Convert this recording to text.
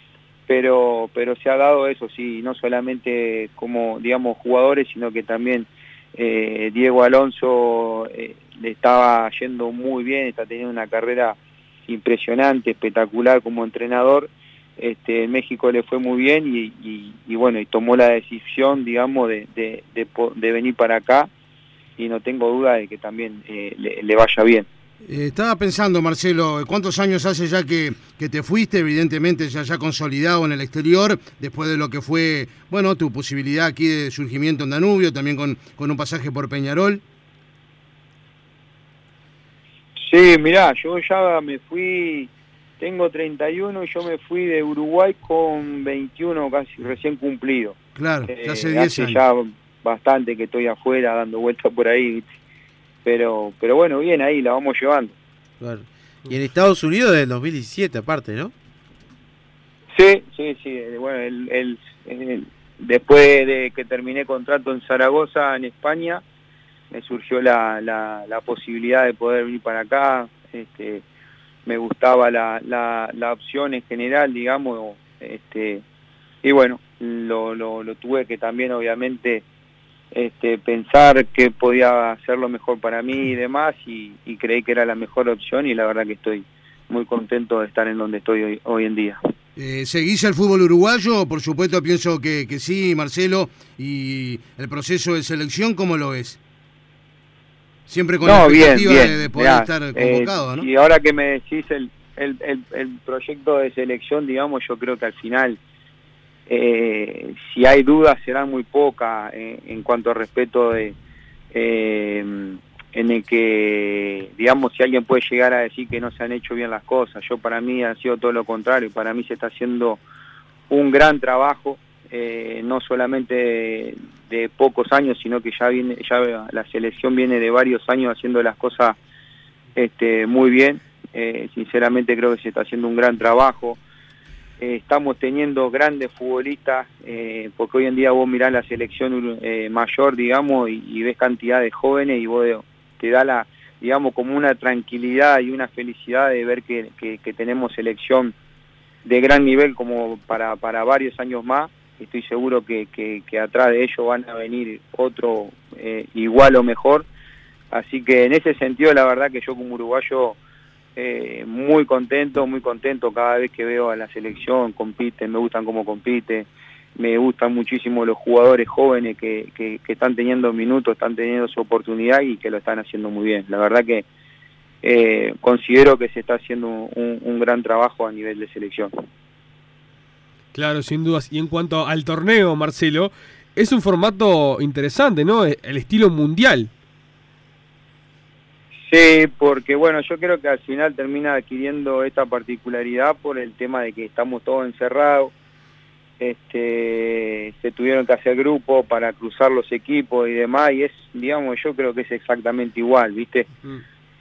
pero, pero se ha dado eso, sí, no solamente como, digamos, jugadores, sino que también eh, Diego Alonso eh, le estaba yendo muy bien, está teniendo una carrera impresionante, espectacular como entrenador. Este, en México le fue muy bien y, bueno, y tomó la decisión, digamos, de, de, venir para acá y no tengo duda de que también eh, le, vaya bien. Estaba pensando, Marcelo, ¿cuántos años hace ya que, que, te fuiste? Evidentemente ya, ya consolidado en el exterior, después de lo que fue, bueno, tu posibilidad aquí de surgimiento en Danubio, también con, con un pasaje por Peñarol. Sí, mirá, yo ya me fui, tengo 31 y yo me fui de Uruguay con 21 casi recién cumplido. Claro, ya hace 10 eh, hace ya bastante que estoy afuera dando vueltas por ahí, pero pero bueno, bien ahí, la vamos llevando. Claro. Y en Estados Unidos del 2017 aparte, ¿no? Sí, sí, sí, bueno, el, después de que terminé contrato en Zaragoza, en España, me surgió la, la, posibilidad de poder venir para acá, este, me gustaba la, la, opción en general, digamos, este, y bueno, lo, lo, tuve que también obviamente este, pensar que podía hacer lo mejor para mí y demás, y, creí que era la mejor opción y la verdad que estoy muy contento de estar en donde estoy hoy, hoy en día. Eh, ¿Seguís el fútbol uruguayo? Por supuesto, pienso que, que sí, Marcelo. ¿Y el proceso de selección cómo lo es? Siempre con la expectativa de, poder estar eh, convocado, ¿no? Y ahora que me decís el, el, el, proyecto de selección, digamos, yo creo que al final, eh, si hay dudas, serán muy pocas eh, en cuanto a respeto de... en el que, digamos, si alguien puede llegar a decir que no se han hecho bien las cosas, yo para mí ha sido todo lo contrario, para mí se está haciendo un gran trabajo, no solamente de pocos años, sino que ya viene, ya la selección viene de varios años haciendo las cosas este, muy bien. Eh, sinceramente creo que se está haciendo un gran trabajo. Eh, estamos teniendo grandes futbolistas, eh, porque hoy en día vos mirás la selección mayor, digamos, y, ves cantidad de jóvenes y vos te da la, digamos, como una tranquilidad y una felicidad de ver que, tenemos selección de gran nivel como para, para varios años más estoy seguro que, que, atrás de ellos van a venir otro eh, igual o mejor. Así que en ese sentido, la verdad que yo como uruguayo eh, muy contento, muy contento cada vez que veo a la selección, compite, me gustan cómo compite, me gustan muchísimo los jugadores jóvenes que, que, están teniendo minutos, están teniendo su oportunidad y que lo están haciendo muy bien. La verdad que eh, considero que se está haciendo un gran trabajo a nivel de selección. Claro, sin dudas. Y en cuanto al torneo, Marcelo, es un formato interesante, ¿no? El estilo mundial. Sí, porque bueno, yo creo que al final termina adquiriendo esta particularidad por el tema de que estamos todos encerrados. Este, se tuvieron que hacer grupos para cruzar los equipos y demás, y es, digamos, yo creo que es exactamente igual, ¿viste? Mm.